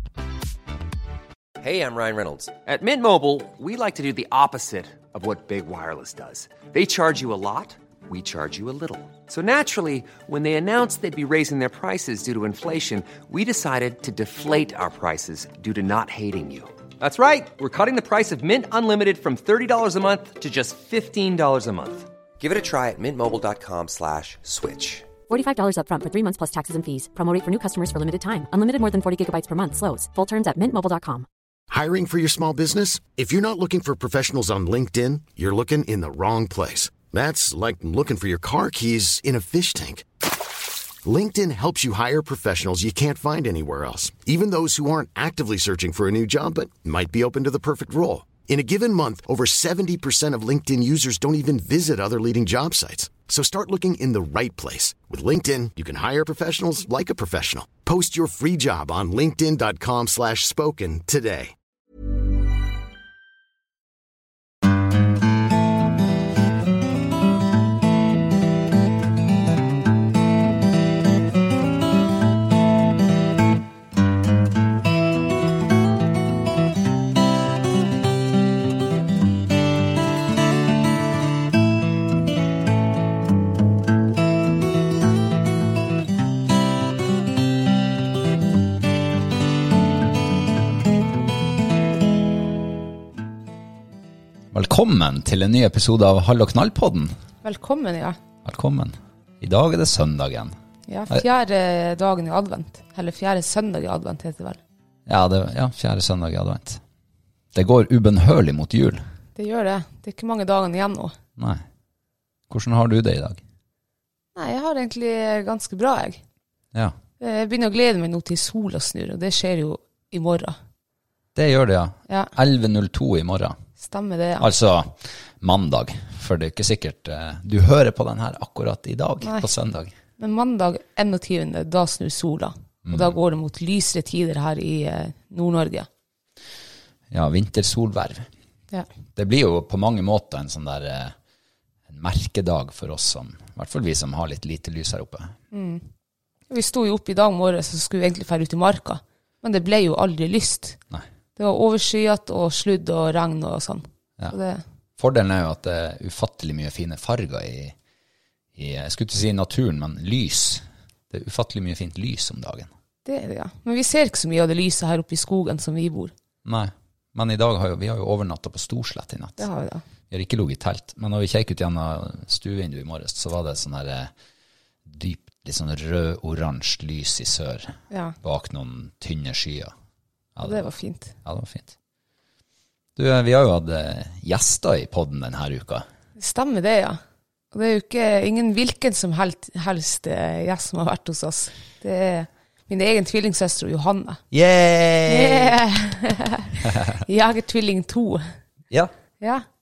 Hey, I'm Ryan Reynolds. At Mint Mobile, we like to do the opposite of what Big Wireless does. They charge you a lot, we charge you a little. So naturally, when they announced they'd be raising their prices due to inflation, we decided to deflate our prices due to not hating you. That's right. We're cutting the price of Mint Unlimited from $30 a month to just $15 a month. Give it a try at mintmobile.com slash switch. $45 upfront for three months plus taxes and fees. Promo rate for new customers for limited time. Unlimited more than 40 gigabytes per month. Slows. Full terms at mintmobile.com. Hiring for your small business? If you're not looking for professionals on LinkedIn, you're looking in the wrong place. That's like looking for your car keys in a fish tank. LinkedIn helps you hire professionals you can't find anywhere else, even those who aren't actively searching for a new job but might be open to the perfect role. In a given month, over 70% of LinkedIn users don't even visit other leading job sites. So start looking in the right place. With LinkedIn, you can hire professionals like a professional. Post your free job on linkedin.com/spoken slash spoken today. Velkommen til en ny episode av Hall og knall-podden. Velkommen, ja. Velkommen. I dag er det søndagen. ja. Fjerde dagen i advent. Eller fjerde søndag i advent, heter det vel. Ja, det, ja fjerde søndag i advent. Det går ubønnhørlig mot jul. Det gjør det. Det er ikke mange dagene igjen nå. Nei. Hvordan har du det i dag? Nei, jeg har det egentlig ganske bra, jeg. Eh, Ja. Jeg begynner å glede meg nå til sola snur, og det skjer jo i morgen. Det gjør det, ja. Ja, 11.02 i morgen. stemmer det, ja. Altså mandag, for det er ikke sikkert eh, du hører på den her akkurat i dag, Nei. på søndag. Men mandag 21., da snur sola. Og da går det mot lysere tider her i eh, Nord-Norge. Ja, vintersolverv. Ja. Det blir jo på mange måter en sånn der eh, en merkedag for oss som, i hvert fall vi som har litt lite lys her oppe. Vi sto jo opp i dag morges og skulle egentlig dra ut i marka, men det ble jo aldri lyst. Nei. Det var overskyet og sludd og regn og sånn. Ja. Så det, Fordelen er jo at det er ufattelig mye fine farger i, i Jeg skulle ikke si naturen, men lys. Det er ufattelig mye fint lys om dagen. det er det, ja. Men vi ser ikke så mye av det lyset her oppe i skogen som vi bor. Nei. Men i dag har jo, vi har jo overnatta på Storslett i natt. Det har vi da. Vi har ikke ligget i telt. Men når vi kjekk ut gjennom stuevinduet i morges, så var det sånn her eh, dypt, litt sånn rød-oransje lys i sør Ja, bak noen tynne skyer. Ja, og det var fint. ja, det var fint. Du, eh, vi har jo hatt eh, gjester i podden denne uka. Det stemmer det, ja. Og det er jo ikke ingen hvilken som helst, helst eh, gjest som har vært hos oss. Det er min egen tvillingsøster Johanne. Yeah! Jegertvilling 2. Ja, Ja.